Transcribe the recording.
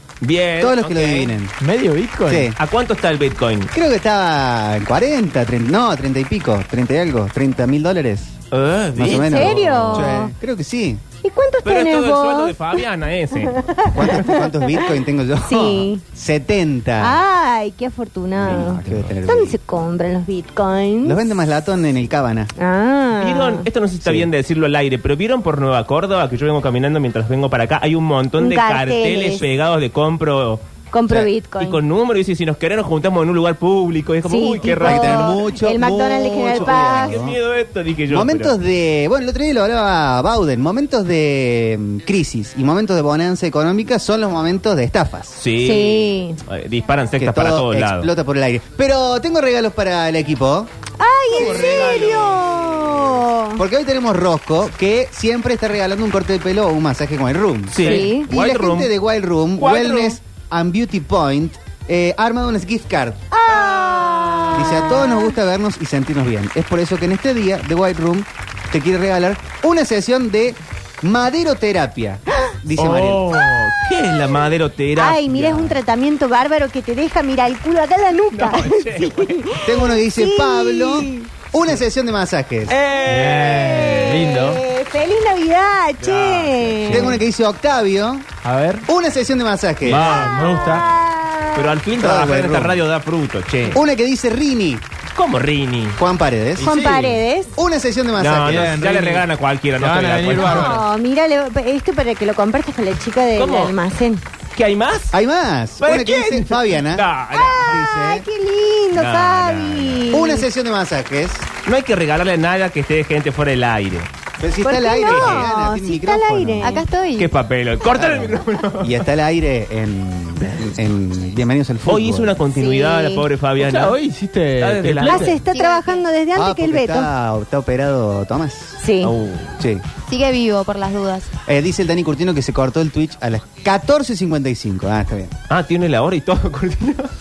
Bien. Todos los que Eh, ok. lo adivinen. ¿Medio Bitcoin? Sí. ¿A cuánto está el Bitcoin? Creo que estaba en 40, 30, no, 30 y pico, 30 y algo, 30 mil dólares. Más o ¿En menos. serio? Sí, creo que sí. ¿Y cuántos Ah, Pero es tenés todo el sueldo vos? de Fabiana ese. ¿Cuántos, cuántos Bitcoin tengo yo? Sí. Ah, 70. Ay, qué afortunado. No, que voy a Ah, tener ¿Dónde Bitcoin. se compran los bitcoins? Los vende más latón en el Cábana. Ah. ¿Vieron? Esto no sé si está Sí. bien de decirlo al aire, pero ¿vieron por Nueva Córdoba que yo vengo caminando mientras vengo para acá? Hay un montón de carteles, Carteles. pegados de compro Compro Sí. bitcoin. y con números. Y dice, si nos querés nos juntamos en un lugar público. Y es como, Sí, uy, qué tipo, Hay que raro. tener mucho, El McDonald's de General mucho Paz. Qué cuidado. miedo esto, dije yo. Momentos de. Bueno, el otro día lo hablaba Bauden. Momentos de mm, crisis y momentos de bonanza económica son los momentos de estafas. Sí. Sí. Ay, Disparan sectas para todos lados. explota por el aire. Pero tengo regalos para el equipo. ¡Ay, en serio! Porque hoy tenemos Rosco, que siempre está regalando un corte de pelo o un masaje con el room. Sí. Sí. Y Wild la Room. gente de Wild Room, Wild Wellness and Beauty Point, eh, arma una gift card. Dice, a todos nos gusta vernos y sentirnos bien. Es por eso que en este día The White Room te quiere regalar una sesión de maderoterapia, dice Mariel. Oh, ¿Qué es la maderotera? Ay, mira, es un tratamiento bárbaro que te deja, mira, el culo acá en la nuca. Sí. Tengo uno que dice, Sí. Pablo, una sesión de masajes. Bien, lindo. Eh, ¡Feliz Navidad, che! Tengo uno que dice, Octavio, A ver. una sesión de masajes. Va, me gusta. Ah. Pero al fin Todo trabajar Wild en esta Room. Uh. radio da fruto, che. Una que dice Rini, ¿Cómo Rini? Juan Paredes. Y Juan sí. Paredes. Una sesión de No, masacre. no, Bien, ya le Rini. regalan a cualquiera, no Te estoy van a de venir acuerdo. bárbaros. No, mira, le- esto para que lo compartas con la chica del ¿Cómo? almacén. ¿Qué hay más? Ah, Hay más. ¿Para Una que quién? dice Fabiana. No, no. ¡Ay, Dice, qué No, lindo, no, Fabi! Una sesión de masacres. No hay que regalarle nada que esté gente fuera del aire. Pero si ¿Por está al qué aire, no? Fabiana, tiene Si está al micrófono. aire. Acá estoy. ¿Qué papel? Cortar el micrófono. Y está al aire en, en Bienvenidos al Fútbol. Hoy hizo una continuidad Sí. la pobre O Fabiana. sea, hoy hiciste. Está desde te la- la- Más está Gigante. trabajando desde antes Ah, que el porque Beto. Está, está operado Tomás. Sí. Uh, Sí. Sigue vivo por las dudas. Eh, dice el Dani Curtino que se cortó el Twitch a las 14.55. Ah, está bien. Ah, tiene la hora y todo, Cortino.